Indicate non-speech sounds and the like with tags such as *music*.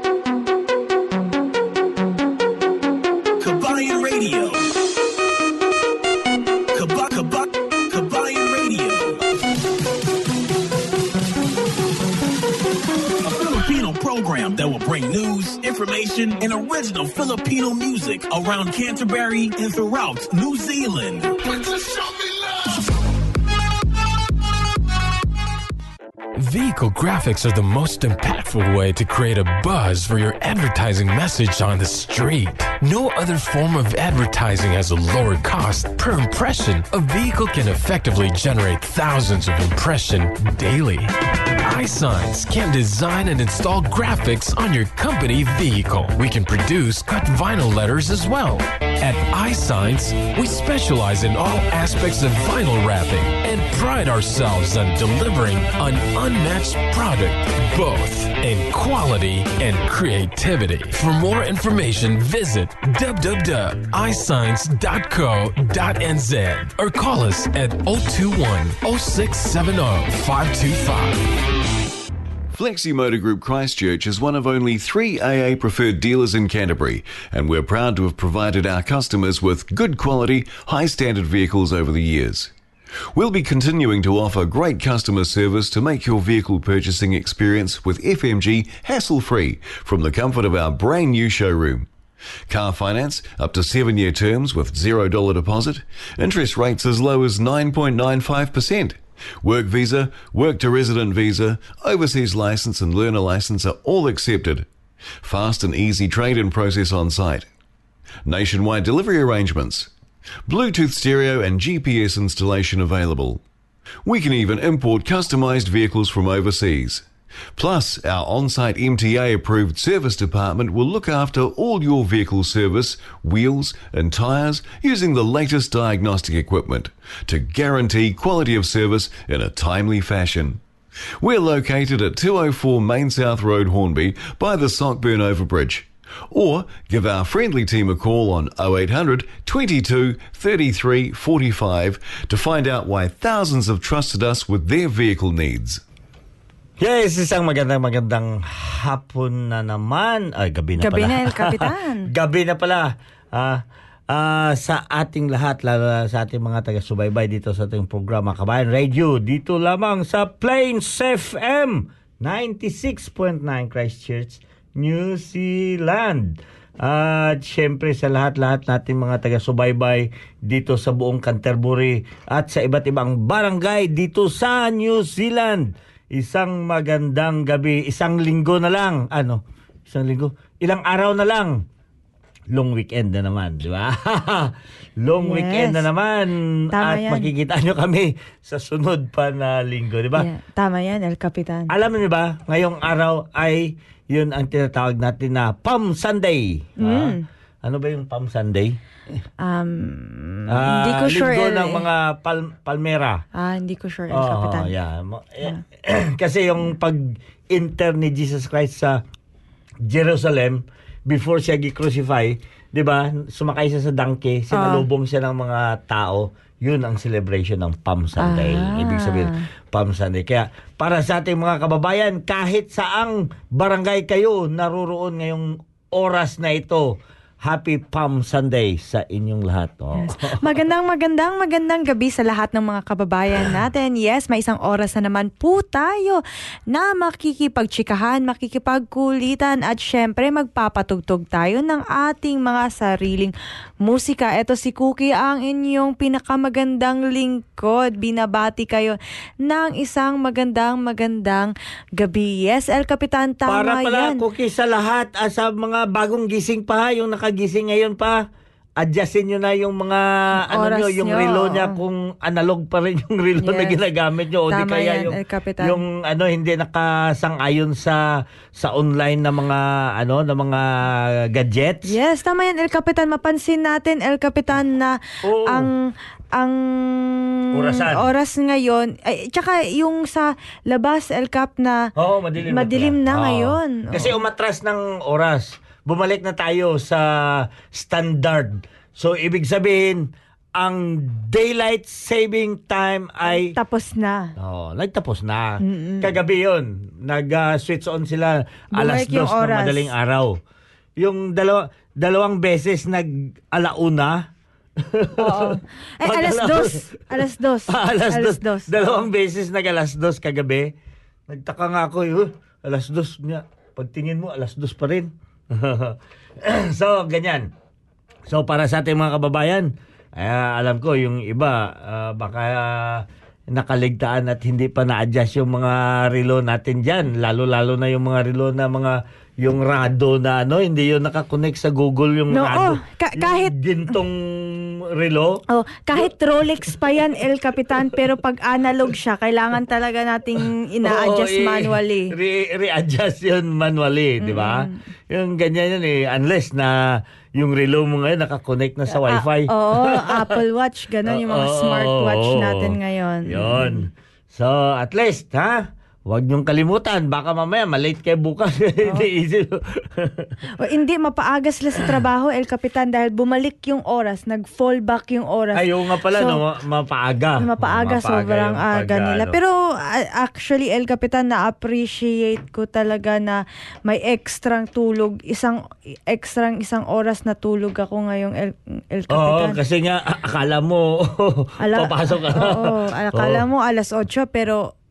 Original Filipino music around Canterbury and throughout New Zealand. Vehicle graphics are the most impactful way to create a buzz for your advertising message on the street. No other form of advertising has a lower cost per impression. A vehicle can effectively generate thousands of impressions daily. iSigns can design and install graphics on your company vehicle. We can produce cut vinyl letters as well. At iSigns, we specialize in all aspects of vinyl wrapping and pride ourselves on delivering an unmatched product, both in quality and creativity. For more information, visit www.isigns.co.nz or call us at 021 0670 525. Flexi Motor Group Christchurch is one of only three AA preferred dealers in Canterbury, and we're proud to have provided our customers with good quality, high standard vehicles over the years. We'll be continuing to offer great customer service to make your vehicle purchasing experience with FMG hassle free from the comfort of our brand new showroom. Car finance up to seven year terms with $0 deposit, interest rates as low as 9.95%. Work visa, work to resident visa, overseas license, and learner license are all accepted. Fast and easy trade in process on site. Nationwide delivery arrangements. Bluetooth stereo and GPS installation available. We can even import customized vehicles from overseas. Plus, our on site MTA approved service department will look after all your vehicle service, wheels, and tyres using the latest diagnostic equipment to guarantee quality of service in a timely fashion. We're located at 204 Main South Road, Hornby, by the Sockburn Overbridge. Or give our friendly team a call on 0800 22 33 45 to find out why thousands have trusted us with their vehicle needs. Yes, isang magandang magandang hapon na naman. Ay, gabi na Gabi pala. na, El *laughs* Capitan. gabi na pala. Ah, ah, sa ating lahat, lalo na sa ating mga taga-subaybay dito sa ating programa Kabayan Radio, dito lamang sa Plains FM 96.9 Christchurch, New Zealand. At syempre sa lahat-lahat nating mga taga-subaybay dito sa buong Canterbury at sa iba't ibang barangay dito sa New Zealand. Isang magandang gabi, isang linggo na lang. Ano? Isang linggo? Ilang araw na lang. Long weekend na naman, di ba? *laughs* Long Yes. weekend na naman. Tama at yan. makikita nyo kami sa sunod pa na linggo, di ba? Yeah, tama yan, El Capitan. Alam niyo ba, ngayong araw ay yun ang tinatawag natin na Palm Sunday. Ah, ano ba yung Palm Sunday? Um, Ah, hindi ko sure, linggo ng eh. mga pal- palmera. Ah, hindi ko sure, El Oo, Capitan. yeah. Mo- eh, *clears throat* Kasi yung pag-enter ni Jesus Christ sa Jerusalem before siya gi-crucify, 'di ba? Sumakay siya sa donkey, sinalubong siya ng mga tao. Yun ang celebration ng Palm Sunday. Ah. Ibig sabihin, Palm Sunday. Kaya para sa ating mga kababayan, kahit saang barangay kayo naruroon ngayong oras na ito, Happy Palm Sunday sa inyong lahat. Oh. Yes. Magandang, magandang, magandang gabi sa lahat ng mga kababayan natin. Yes, may isang oras na naman po tayo na makikipagtsikahan, makikipagkulitan at syempre magpapatugtog tayo ng ating mga sariling musika. Ito si Cookie ang inyong pinakamagandang lingkod. Binabati kayo ng isang magandang, magandang gabi. Yes, El Capitan, tama Para pala yan. cookie sa lahat, ah, sa mga bagong gising pa, yung nakagising ngayon pa, adjustin nyo na yung mga ano Oras nyo, yung nyo. relo niya kung analog pa rin yung relo na Yes. ginagamit nyo o di kaya yan, yung Capitan. yung ano hindi nakasang-ayon sa sa online na mga ano na mga gadgets. Yes, tama yan, El Capitan. Mapansin natin, El Capitan, na Oo. ang ang Orasan. oras ngayon, ay, tsaka yung sa labas, El Cap, na Oo, madilim, Madilim na Oo. ngayon. Kasi umatras ng oras. Bumalik na tayo sa standard. So, ibig sabihin, ang daylight saving time ay Tapos na. Oh, nagtapos na. Kagabi 'yon. Nag-switch on sila alas Bumalik yung dos ng oras. madaling araw. Yung dalawa dalawang beses nag alauna. Oo. *laughs* Ay, Pag alas alas- dos. Alas dos. *laughs* alas, dos. dos. Dalawang beses nag alas dos kagabi. Nagtaka nga ako, eh, alas dos niya. Pagtingin mo, alas dos pa rin. *laughs* so, ganyan. So, para sa ating mga kababayan, eh, alam ko, yung iba, ah, baka ah, nakaligtaan at hindi pa na-adjust yung mga relo natin dyan. Lalo-lalo na yung mga relo na mga yung rado na ano, hindi yun nakakonect sa Google yung No, rado. oh, ka- kahit- Yung gintong relo. Oh, kahit Rolex pa yan, El Capitan, pero pag analog siya, kailangan talaga nating ina-adjust Oo, eh, manually. Re- re-adjust yun manually, di ba? Yung ganyan yun eh. Unless na yung relo mo ngayon nakakonect na sa wifi. Ah, Oo, Apple Watch, ganun yung mga *laughs* Oo, smartwatch oo. natin ngayon. Yun. So, at least, ha? Huwag niyong kalimutan. Baka mamaya, malate kayo bukas. *laughs* Hindi isip. *laughs* O, hindi, mapaaga sila sa trabaho, El Capitan, dahil bumalik yung oras, nag-fall back yung oras. Ayaw nga pala, So, no? Ma- Mapaaga. Mapaaga, sobrang aga pag- nila. ano. Pero actually, El Capitan, na-appreciate ko talaga na may extrang tulog. Isang extrang isang oras na tulog ako ngayong El, El Oo, Capitan. kasi nga, akala mo, *laughs* Ala- papasok ka. Oo, akala Oo. mo alas 8 pero